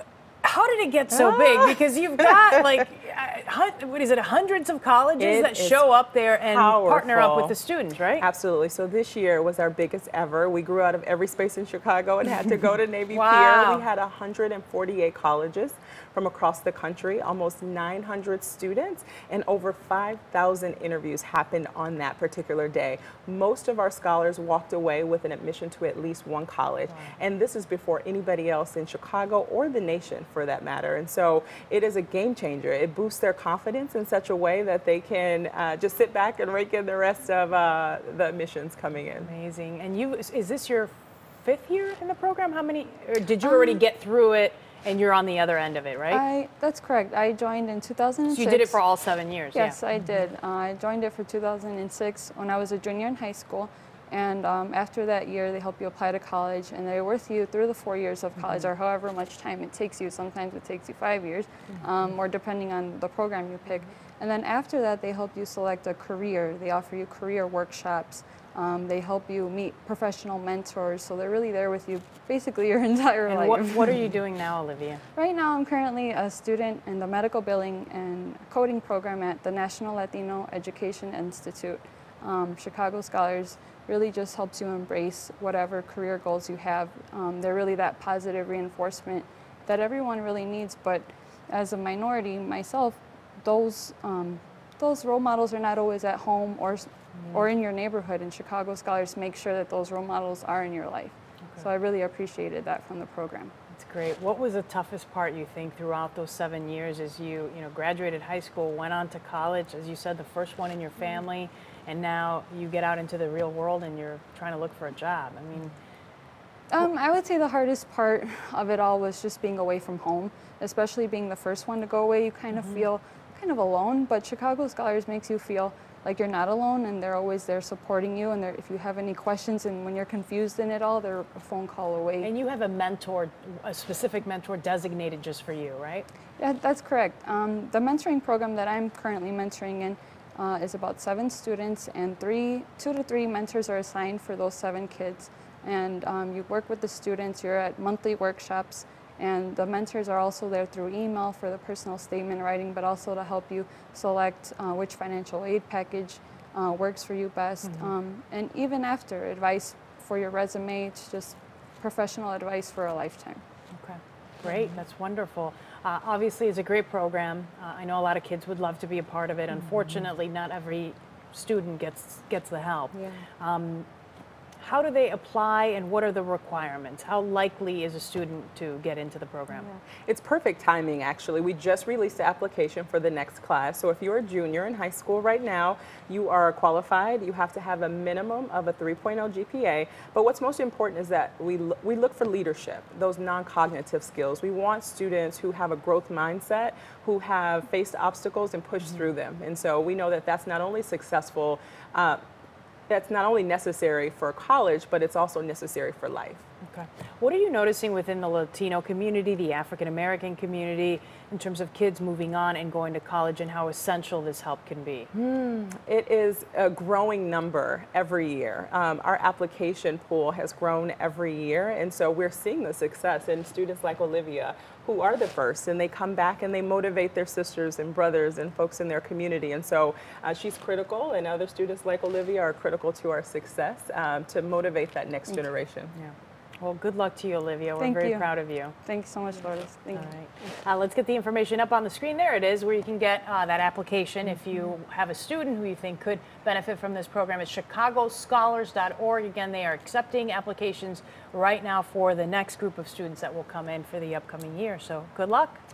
how did it get so ah. big? Because you've got like, uh, what is it, hundreds of colleges it that show up there and powerful. partner up with the students, right? Absolutely. So this year was our biggest ever. We grew out of every space in Chicago and had to go to Navy wow. Pier. We had 148 colleges from across the country, almost 900 students, and over 5,000 interviews happened on that particular day. Most of our scholars walked away with an admission to at least one college, wow. and this is before anybody else in Chicago or the nation for that matter. And so it is a game changer. It boosts their confidence in such a way that they can uh, just sit back and rake in the rest of uh, the missions coming in. Amazing. And you, is this your fifth year in the program? How many, or did you already um, get through it? And you're on the other end of it, right? I, that's correct. I joined in 2006. So you did it for all seven years? Yes, yeah. I did. Uh, I joined it for 2006 when I was a junior in high school. And um, after that year, they help you apply to college, and they're with you through the four years of college, mm -hmm. or however much time it takes you. Sometimes it takes you five years, mm -hmm. um, or depending on the program you pick. And then after that, they help you select a career. They offer you career workshops. Um, they help you meet professional mentors. So they're really there with you basically your entire And life. what, what are you doing now, Olivia? Right now, I'm currently a student in the medical billing and coding program at the National Latino Education Institute. Um, Chicago Scholars really just helps you embrace whatever career goals you have. Um, they're really that positive reinforcement that everyone really needs. But as a minority, myself, those um, those role models are not always at home or or in your neighborhood. And Chicago Scholars make sure that those role models are in your life. So I really appreciated that from the program. That's great. What was the toughest part you think throughout those seven years as you, you know, graduated high school, went on to college, as you said, the first one in your family, and now you get out into the real world and you're trying to look for a job. I mean, Um, I would say the hardest part of it all was just being away from home, especially being the first one to go away. You kind of feel kind of alone, but Chicago Scholars makes you feel like you're not alone and they're always there supporting you. And if you have any questions and when you're confused in it all, they're a phone call away. and you have a mentor, a specific mentor designated just for you, right? Yeah, that's correct. Um, the mentoring program that I'm currently mentoring in uh, is about seven students, and three, two to three mentors are assigned for those seven kids. And um, you work with the students. You're at monthly workshops, and the mentors are also there through email for the personal statement writing, but also to help you select uh, which financial aid package uh, works for you best. Um, and even after, advice for your resume. It's just professional advice for a lifetime. Okay, great. That's wonderful. Uh, obviously, it's a great program. Uh, I know a lot of kids would love to be a part of it. Unfortunately, not every student gets gets the help. Yeah. Um, how do they apply, and what are the requirements? How likely is a student to get into the program? It's perfect timing, actually. We just released the application for the next class. So if you're a junior in high school right now, you are qualified. You have to have a minimum of a 3.0 GPA. But what's most important is that we, we look for leadership, those non-cognitive skills. We want students who have a growth mindset, who have faced obstacles and pushed through them. And so we know that that's not only successful, uh, that's not only necessary for college, but it's also necessary for life. Okay. What are you noticing within the Latino community, the African American community, in terms of kids moving on and going to college, and how essential this help can be? It is a growing number every year. Um, our application pool has grown every year, and so we're seeing the success in students like Olivia, who are the first, and they come back and they motivate their sisters and brothers and folks in their community. And so uh, she's critical, and other students like Olivia are critical to our success um, to motivate that next generation. Yeah. Well, good luck to you, Olivia. We're Thank very you. proud of you. Thanks so much, Lourdes. Thank All you. right. Uh, let's get the information up on the screen. There it is, where you can get uh, that application if you have a student who you think could benefit from this program. It's chicagoscholars.org. Again, they are accepting applications right now for the next group of students that will come in for the upcoming year. So good luck.